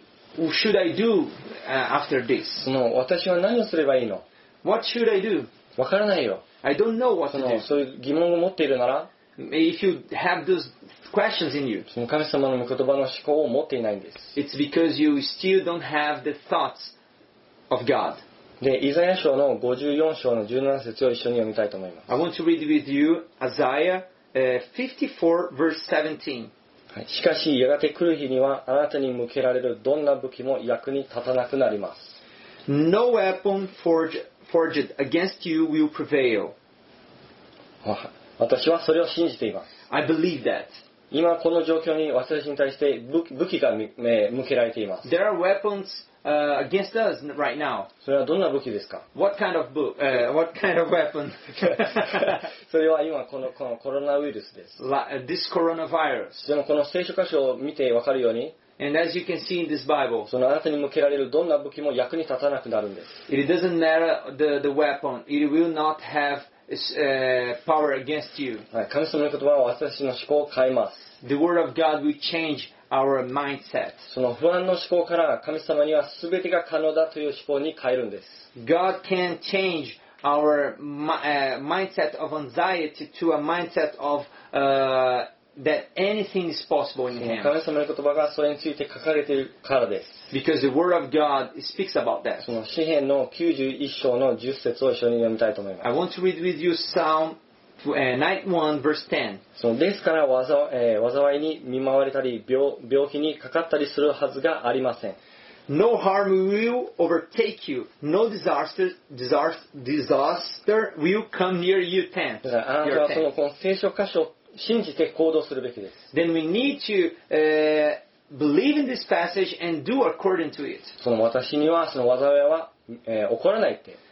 should I do uh, after this? その私は何をすればいいの What should I do? わからないよ I don't know what そ to の do." そういう疑問を持っているなら If you have those questions in you, その神様の御言葉の思考を持っていないんです it's because you still don't have the thoughts of God. で、イザヤ書の54章の17節を一緒に読みたいと思いま I want to read with you Isaiah uh, 54, verse 17. す。はい、しかし、やがて来る日には、あなたに向けられるどんな武器も役に立たなくなります。 No weapon forged, forged against you will prevail. わ私はそれを信じています。 I believe that. 今、この状況に私に対して武武器がみえー向けられています。 There are weapons uh, against us n- right now. それはどんな武器ですか What kind of book? Uh, what kind of weapon? それは今この、このコロナウイルスです。 Li- uh, this coronavirus. でもこの聖書箇所を見てわかるように、 And as you can see in this Bible, そのあなたに向けられるどんな武器も役に立たなくなるんです。 it doesn't matter the, the weapon. It will not have uh, power against you. はい、神様の言葉は私の思考を変えます。 The Word of God will change our mindset. その不安の思考から神様には全てが可能だという思考に変えるんです。 God can change our mi- uh, mindset of anxiety to a mindset of uh, that anything is possible in 神 Him. 様の言葉がそれについて書かれているからです。 Because the Word of God speaks about that. その詩篇の91章の10節を一緒に読みたいと思いま I want to read with you Psalm uh, 91, verse 10. す。そのですから災,、えー災いに見舞われたり病病気にかかったりするはずがありません。 No harm will overtake you. No disaster, disaster, disaster will come near you tent. だからあなた your はその tent. この聖書箇所を信じて行動するべきです。 Then we need to uh, believe in this passage and do according to it. その私にはその災いは、えー起こらないって、